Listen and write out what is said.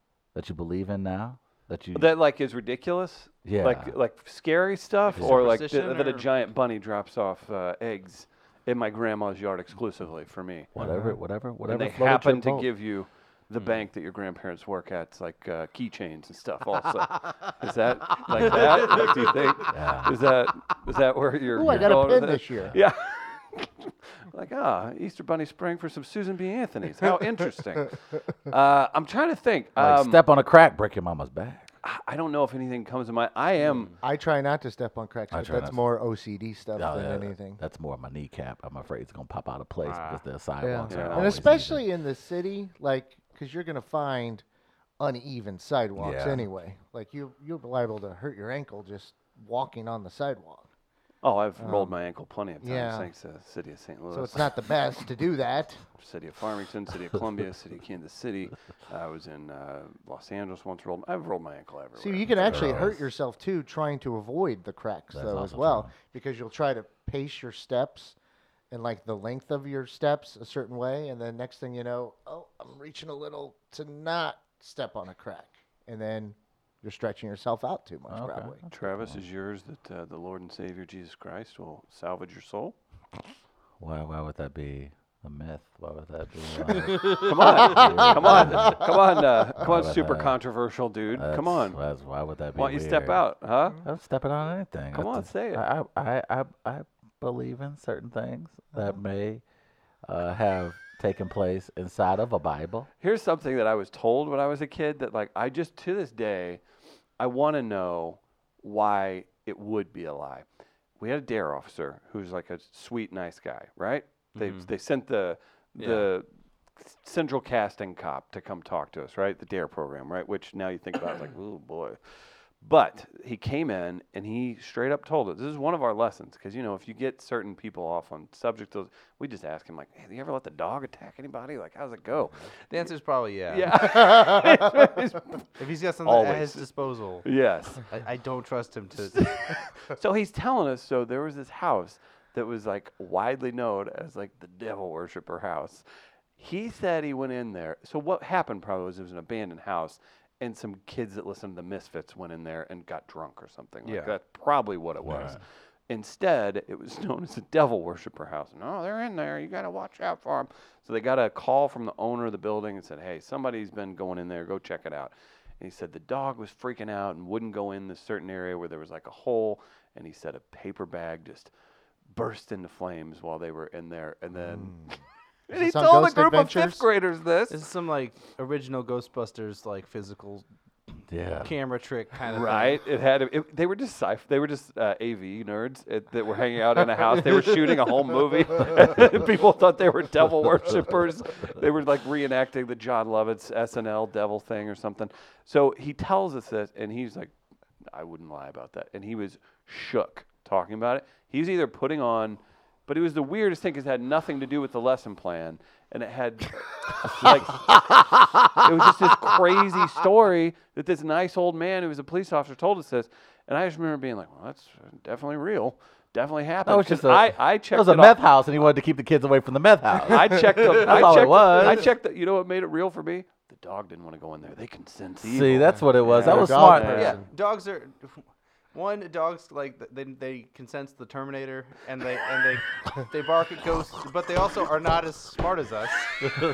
that you believe in now? That you Mm. That like is ridiculous. Yeah. Like like scary stuff, or like th- superstition that a or- giant bunny drops off uh, eggs in my grandma's yard exclusively for me. Whatever, whatever, whatever. and they floats your happen to boat. Hmm. give you the bank that your grandparents work at. It's like uh, keychains and stuff. Also, is that like that? Like, do you think? Is that is that where you're? Ooh, I got a going with pin it? this year. Yeah. like ah, Easter Bunny sprang for some Susan B. Anthony's. How interesting. uh, I'm trying to think. Like, Um, step on a crack, break your mama's back. I- I don't know if anything comes to mind. I Hmm. am. I try not to step on cracks, I but try not that's to. more OCD stuff Oh, than yeah, anything. That's more my kneecap. I'm afraid it's gonna pop out of place Ah. because the Yeah. sidewalks Yeah. are And always And even. especially in the city, like, because you're going to find uneven sidewalks Yeah. anyway. Like, you, you're liable to hurt your ankle just walking on the sidewalk. Oh, I've rolled my ankle plenty of times. Um, yeah. Thanks to the city of St. Louis. So it's not the best to do that. City of Farmington, City of Columbia, City of Kansas City. I was in uh, Los Angeles once. Rolled. I've rolled my ankle everywhere. See, you can actually hurt Gross. yourself too trying to avoid the cracks That's though as also well true. because you'll try to pace your steps and like the length of your steps a certain way and then next thing you know, oh, I'm reaching a little to not step on a crack. And then you're stretching yourself out too much Okay. probably. Travis is yours that uh, the Lord and Savior Jesus Christ will salvage your soul. Why? Why would that be a myth? Why would that be? like- Come on, come on, come on, uh, come on, about super that? controversial dude. come That's- on, why that's- why would that be? don't you step weird? out, huh? I'm stepping on anything. Come I on, just- say it. I, I, I, I believe in certain things that may uh, have taken place inside of a Bible. Here's something that I was told when I was a kid that like I just to this day, I want to know why it would be a lie. We had a dare officer who's like a sweet, nice guy, right? They they sent the Yeah. the central casting cop to come talk to us, right? The dare program, right? Which now you think about, it's like, oh boy. But he came in and he straight up told us this is one of our lessons because you know if you get certain people off on subject, of- we just ask him like, "Hey, have you ever let the dog attack anybody? Like, how's it go?" The answer's probably yeah. Yeah. If he's got something at his Always. disposal, yes. I, I don't trust him to. So he's telling us. So there was this house that was like widely known as like the devil worshiper house. He said he went in there. So what happened probably was it was an abandoned house, and some kids that listened to the Misfits went in there and got drunk or something. Like Yeah. That's probably what it was. Instead, it was known as a devil worshiper house. No, they're in there. You got to watch out for them. So they got a call from the owner of the building and said, "Hey, somebody's been going in there. Go check it out." And he said the dog was freaking out and wouldn't go in this certain area where there was like a hole. And he said a paper bag just burst into flames while they were in there. And then Hmm. and he this on told a Ghost group of Adventures? fifth graders this. This is some like original Ghostbusters like physical Yeah. camera trick kind of Right. It had. It, they were just sci- They were just uh, AV nerds it, that were hanging out in a house. They were shooting a whole movie. People thought they were devil worshippers. They were like reenacting the John Lovitz SNL devil thing or something. So he tells us this, and he's like, "I wouldn't lie about that." And he was shook talking about it. He was either putting on, but it was the weirdest thing because it had nothing to do with the lesson plan, and it had like it was just this crazy story that this nice old man who was a police officer told us this, and I just remember being like, "Well, that's definitely real, definitely happened." That was 'Cause just a, I I checked It was a it meth off. house, and he wanted to keep the kids away from the meth house. I checked the, I all it checked, I was. checked the, You know what made it real for me? The dog didn't want to go in there. They can sense evil. See, that's what it was. Yeah. That was Dog smart. man. thing. Yeah. Yeah, dogs are. One dogs like th- they they can sense the Terminator and they and they they bark at ghosts, but they also are not as smart as us.